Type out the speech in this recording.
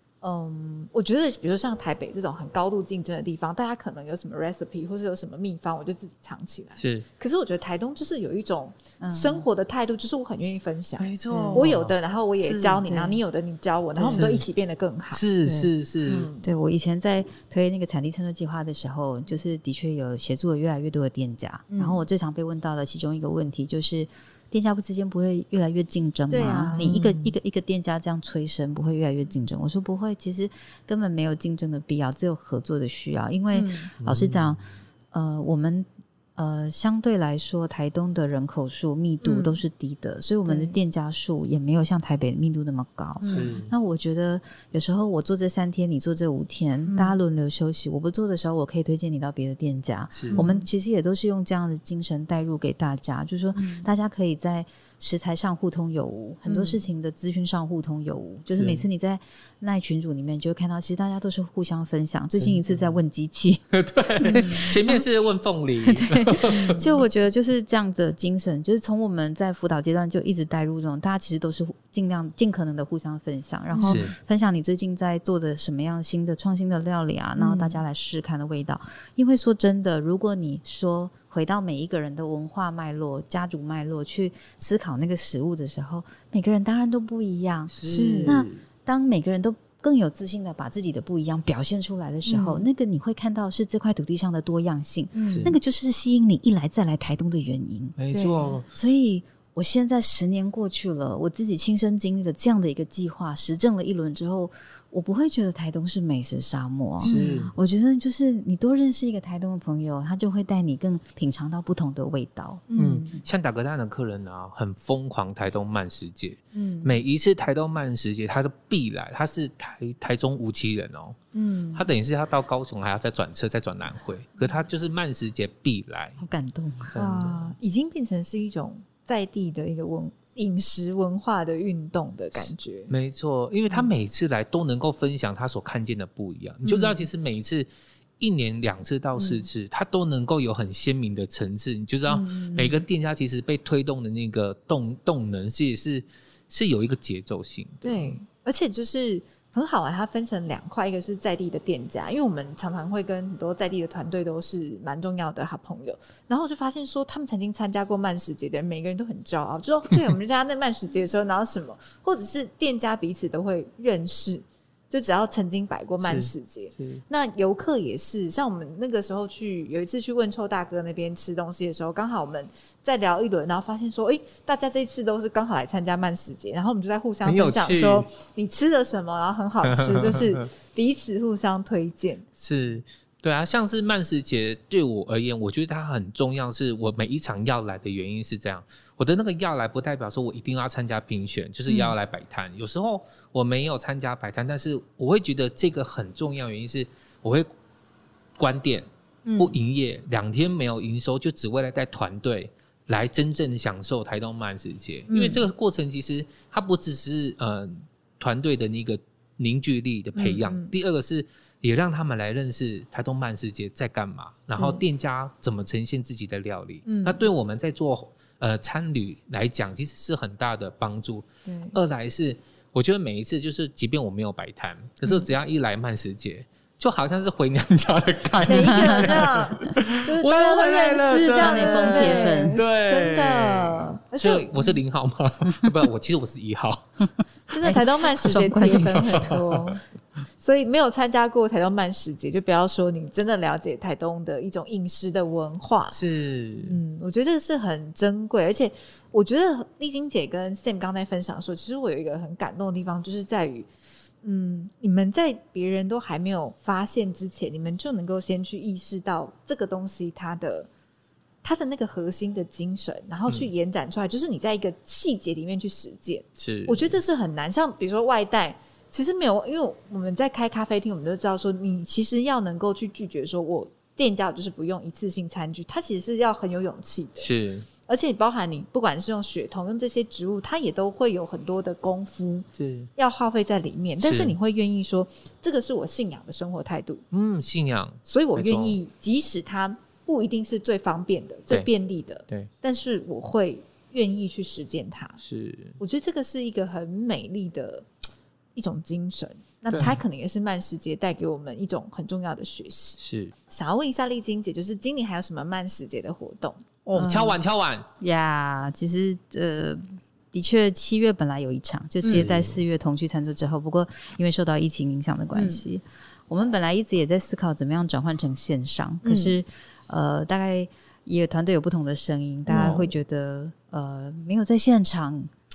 嗯，我觉得，比如像台北这种很高度竞争的地方，大家可能有什么 recipe 或是有什么秘方，我就自己藏起来。是，可是我觉得台东就是有一种嗯生活的态度，就是我很愿意分享，没错我有的，然后我也嗯是教你，然后对你有的你教我，然后我们是都一起变得更好。是对是是，嗯，对我以前在推那个产地称作计划的时候，就是的确有协助了越来越多的店家。嗯然后我最常被问到的其中一个问题就是，店家不之间不会越来越竞争对吗？啊你一个一个一个店家这样催生，不会越来越竞争？我说不会，其实根本没有竞争的必要，只有合作的需要。因为嗯老实讲，呃，我们。呃，相对来说，台东的人口数密度嗯都是低的，所以我们的对店家数也没有像台北密度那么高。是那我觉得有时候我做这三天，你做这五天，嗯大家轮流休息。我不做的时候，我可以推荐你到别的店家。是 我们其实也都是用这样的精神带入给大家，就是说大家可以在食材上互通有无，很多嗯事情的资讯上互通有无。就是是每次你在赖群组里面，你就会看到，其实大家都是互相分享。最新一次在问机器，前面是问 凤梨，就我觉得就是这样的精神，就是从我们在辅导阶段就一直带入这种，大家其实都是互尽量尽可能的互相分享，然后是分享你最近在做的什么样新的创新的料理啊，嗯然后大家来试试看的味道。因为说真的，如果你说回到每一个人的文化脉络、家族脉络去思考那个食物的时候，每个人当然都不一样。是那当每个人都更有自信的把自己的不一样表现出来的时候，嗯那个你会看到是这块土地上的多样性，是那个就是吸引你一来再来台东的原因。没对错，所以我现在十年过去了，我自己亲身经历了这样的一个计划，实证了一轮之后，我不会觉得台东是美食沙漠。啊是我觉得就是你多认识一个台东的朋友，他就会带你更品尝到不同的味道。嗯，像打格蛋的客人啊，很疯狂台东慢食节，嗯每一次台东慢食节，他都必来，他是台台中无期人哦，嗯他等于是他到高雄还要再转车再转南回，可他就是慢食节必来，好感动，啊真的。哇啊已经变成是一种在地的一个文饮食文化的运动的感觉。没错，因为他每次来都能够分享他所看见的不一样，你就知道其实每一次一年两次到四次，他都能够有很鲜明的层次，你就知道嗯每个店家其实被推动的那个动动能是是是有一个节奏性的。对，而且就是很好啊玩，它分成两块，一个是在地的店家，因为我们常常会跟很多在地的团队都是蛮重要的好朋友。然后我就发现说，他们曾经参加过慢食节的人，每个人都很骄傲，就说哦对我们参加那慢食节的时候，然后什么，或者是店家彼此都会认识，就只要曾经摆过慢食节。是那游客也是，像我们那个时候去有一次去问臭大哥那边吃东西的时候，刚好我们在聊一轮，然后发现说，哎、大家这次都是刚好来参加慢食节，然后我们就在互相很有分享趣说你吃了什么，然后很好吃， 就是彼此互相推荐。是，对啊，像是曼食节对我而言，我觉得它很重要，是我每一场要来的原因是这样。我的那个要来不代表说我一定要参加评选，就是要来摆摊。有时候我没有参加摆摊，但是我会觉得这个很重要，原因是我会关店嗯不营业，两天没有营收，就只为了带团队。来真正享受台东慢食节，因为嗯这个过程其实它不只是呃团队的那个凝聚力的培养，嗯嗯第二个是也让他们来认识台东慢食节在干嘛，然后店家怎么呈现自己的料理。嗯那对我们在做呃餐旅来讲，其实是很大的帮助。对，二来是我觉得每一次就是，即便我没有摆摊，可嗯是我只要一来慢食节，就好像是回娘家的概每一个念。人这样， 就是大家都认识，这样我又回来了对让你疯铁粉对对，真的，而所且以我是零号 吗？不，我其实我是一号。真的台东慢时节铁粉很多， 所以没有参加过台东慢时节，就不要说你真的了解台东的一种饮食的文化。是，嗯，我觉得这个是很珍贵，而且我觉得丽晶姐跟 Sam 刚才分享说，其实我有一个很感动的地方，就是在于，嗯，你们在别人都还没有发现之前，你们就能够先去意识到这个东西它的它的那个核心的精神，然后去嗯延展出来，就是你在一个细节里面去实践。是，我觉得这是很难。像比如说外带，其实没有，因为我们在开咖啡厅，我们都知道说，你其实要能够去拒绝说我。店家我就是不用一次性餐具，它其实是要很有勇气的，是而且包含你不管是用血统用这些植物，它也都会有很多的功夫是，要耗费在里面。但是是你会愿意说，这个是我信仰的生活态度，嗯，信仰所以我没愿错意，即使它不一定是最方便的、最对便利的，对但是我会愿意去实践它。是。我觉得这个是一个很美丽的一种精神。那对它可能也是慢时节带给我们一种很重要的学习。是想要问一下丽晶姐，就是今年还有什么慢时节的活动？哦，嗯敲碗敲碗，呀其实呃，的确七月本来有一场，就接在四月同居餐桌之后，不过因为受到疫情影响的关系，我们本来一直也在思考怎么样转换成线上，嗯可是、呃，大概也有团队有不同的声音，大家会觉得、呃没有在现场，